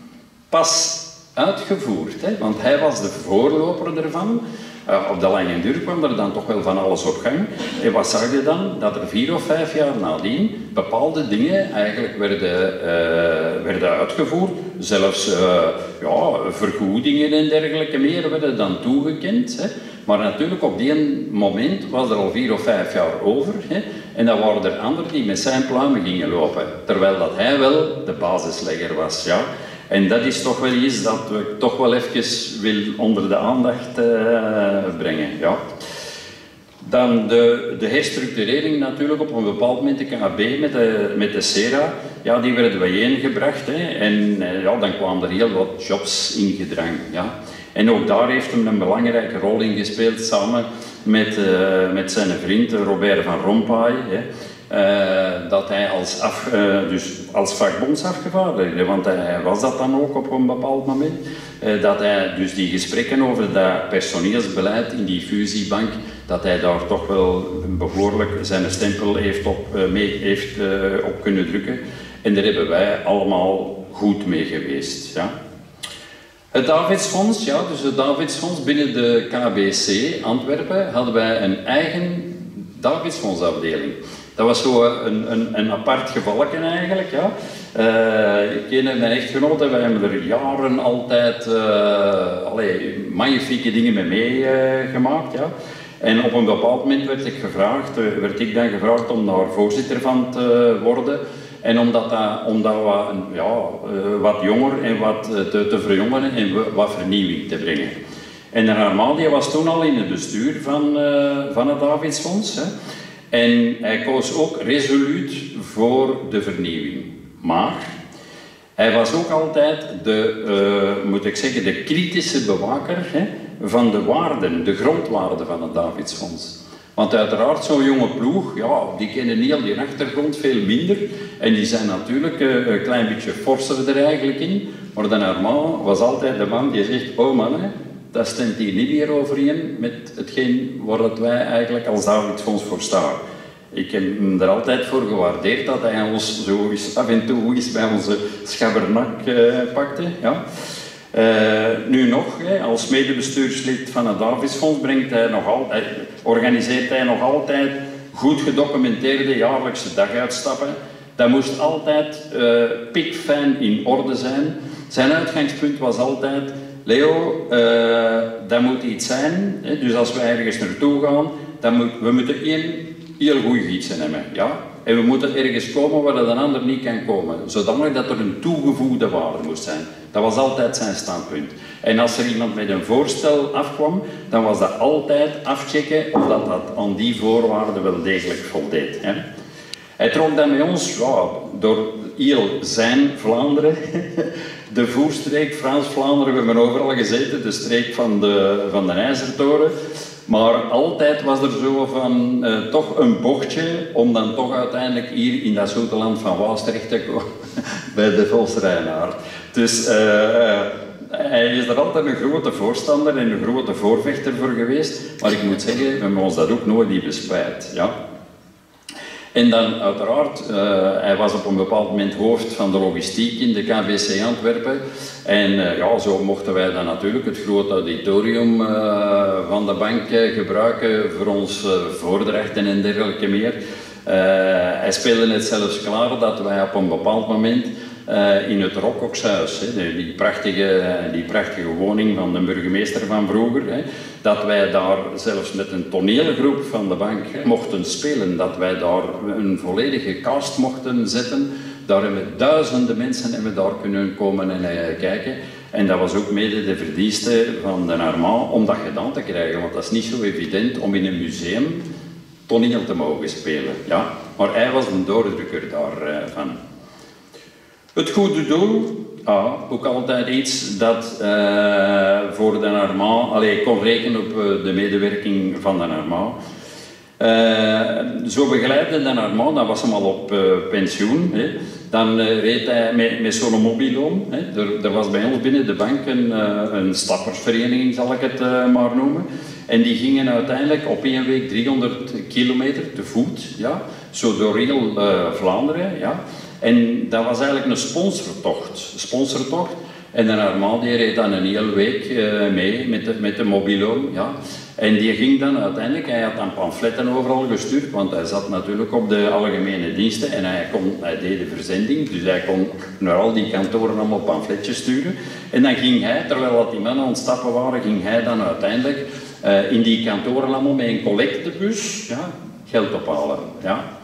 pas uitgevoerd. Hè? Want hij was de voorloper ervan. Uh, op de lange duur kwam er dan toch wel van alles op gang. En wat zag je dan? Dat er vier of vijf jaar nadien bepaalde dingen eigenlijk werden, uh, werden uitgevoerd. Zelfs uh, ja, vergoedingen en dergelijke meer werden dan toegekend. Hè. Maar natuurlijk op die moment was er al vier of vijf jaar over. Hè. En dan waren er anderen die met zijn pluimen gingen lopen. Terwijl dat hij wel de basislegger was. Ja. En dat is toch wel iets dat we toch wel even wil onder de aandacht uh, brengen. Ja. Dan de, de herstructurering natuurlijk op een bepaald moment, de KB met de, met de SERA, ja, die werden bijeengebracht. Hè, en uh, ja, dan kwamen er heel wat jobs in gedrang. Ja. En ook daar heeft hem een belangrijke rol in gespeeld, samen met, uh, met zijn vriend Robert van Rompuy. Hè. Uh, dat hij als, af, uh, dus als vakbondsafgevaardigde, want hij was dat dan ook op een bepaald moment, uh, dat hij dus die gesprekken over dat personeelsbeleid in die fusiebank, dat hij daar toch wel behoorlijk zijn stempel heeft op, mee heeft, op kunnen drukken. En daar hebben wij allemaal goed mee geweest. Ja. Het Davidsfonds, ja, dus het Davidsfonds binnen de KBC Antwerpen hadden wij een eigen Davidsfondsafdeling. Dat was zo een, een, een apart gevalken eigenlijk. Ja. Uh, ik ken mijn echtgenote, wij hebben er jaren altijd uh, magnifieke dingen mee meegemaakt. Uh, ja. En op een bepaald moment werd ik, gevraagd, werd ik dan gevraagd om daar voorzitter van te worden. En omdat dat, omdat we ja, wat jonger en wat te, te verjongeren en wat vernieuwing te brengen. En de was toen al in het bestuur van, van het Davidsfonds. Hè. En hij koos ook resoluut voor de vernieuwing. Maar hij was ook altijd de, uh, moet ik zeggen, de kritische bewaker hè, van de waarden, de grondwaarden van het Davidsfonds. Want uiteraard, zo'n jonge ploeg, ja, die kennen heel die achtergrond veel minder. En die zijn natuurlijk uh, een klein beetje forser er eigenlijk in. Maar de Armand was altijd de man die zegt, oh man, hè, dat stemt hier niet meer overeen met hetgeen waar wij eigenlijk als Davidsfonds voor staan. Ik heb hem er altijd voor gewaardeerd dat hij ons zo eens af en toe eens bij onze schabbernak uh, pakte. Ja. Uh, nu nog, hè, als medebestuurslid van het Davidsfonds brengt hij nog altijd, organiseert hij nog altijd goed gedocumenteerde jaarlijkse daguitstappen. Dat moest altijd uh, pikfijn in orde zijn. Zijn uitgangspunt was altijd, Leo, uh, dat moet iets zijn. Hè, dus als we ergens naartoe gaan, dan we moeten één heel goede fietsen hebben. Ja? En we moeten ergens komen waar een ander niet kan komen. Zodanig dat er een toegevoegde waarde moest zijn. Dat was altijd zijn standpunt. En als er iemand met een voorstel afkwam, dan was dat altijd afchecken of dat, dat aan die voorwaarden wel degelijk voldeed. Hè? Hij trok dan met ons ja, door heel zijn Vlaanderen, de voerstreek Frans-Vlaanderen, we hebben overal gezeten, de streek van de, van de IJzertoren. Maar altijd was er zo van uh, toch een bochtje om dan toch uiteindelijk hier in dat zoete land van Waas terecht te komen bij de Volsreinaard. Dus uh, uh, hij is er altijd een grote voorstander en een grote voorvechter voor geweest. Maar ik moet zeggen, we hebben ons dat ook nooit niet bespijt. Ja? En dan uiteraard, uh, hij was op een bepaald moment hoofd van de logistiek in de KBC Antwerpen. En uh, ja, zo mochten wij dan natuurlijk het grote auditorium uh, van de bank gebruiken voor ons voordrachten en dergelijke meer. hij speelde het zelfs klaar dat wij op een bepaald moment uh, in het Rokokshuis, die, prachtige, die prachtige woning van de burgemeester van vroeger, dat wij daar zelfs met een toneelgroep van de bank mochten spelen, dat wij daar een volledige cast mochten zetten. Daar hebben duizenden mensen hebben daar kunnen komen en uh, kijken. En dat was ook mede de verdienste van de Armand om dat gedaan te krijgen, want dat is niet zo evident om in een museum toneel te mogen spelen. Ja? Maar hij was een doordrukker daarvan. Uh, het goede doel, ook altijd iets dat uh, voor de Armand, allee, kon rekenen op uh, de medewerking van de Armand. Uh, zo begeleidde de Armand, dat was hem al op pensioen, hè, dan reed hij met, met zo'n mobiloom. Er, was bij ons binnen de bank een, een stappersvereniging, zal ik het maar noemen. En die gingen uiteindelijk op één week 300 kilometer te voet, ja, zo door heel Vlaanderen. Ja. En dat was eigenlijk een sponsortocht. sponsortocht. En de Armand reed dan een hele week mee met de, met de mobiloom. Ja. En die ging dan uiteindelijk, hij had dan pamfletten overal gestuurd, want hij zat natuurlijk op de algemene diensten en hij, kon, hij deed de verzending, dus hij kon naar al die kantoren allemaal pamfletjes sturen. En dan ging hij, terwijl dat die mannen ontstappen waren, ging hij dan uiteindelijk uh, in die kantoren allemaal met een collectebus ja, geld ophalen. Ja.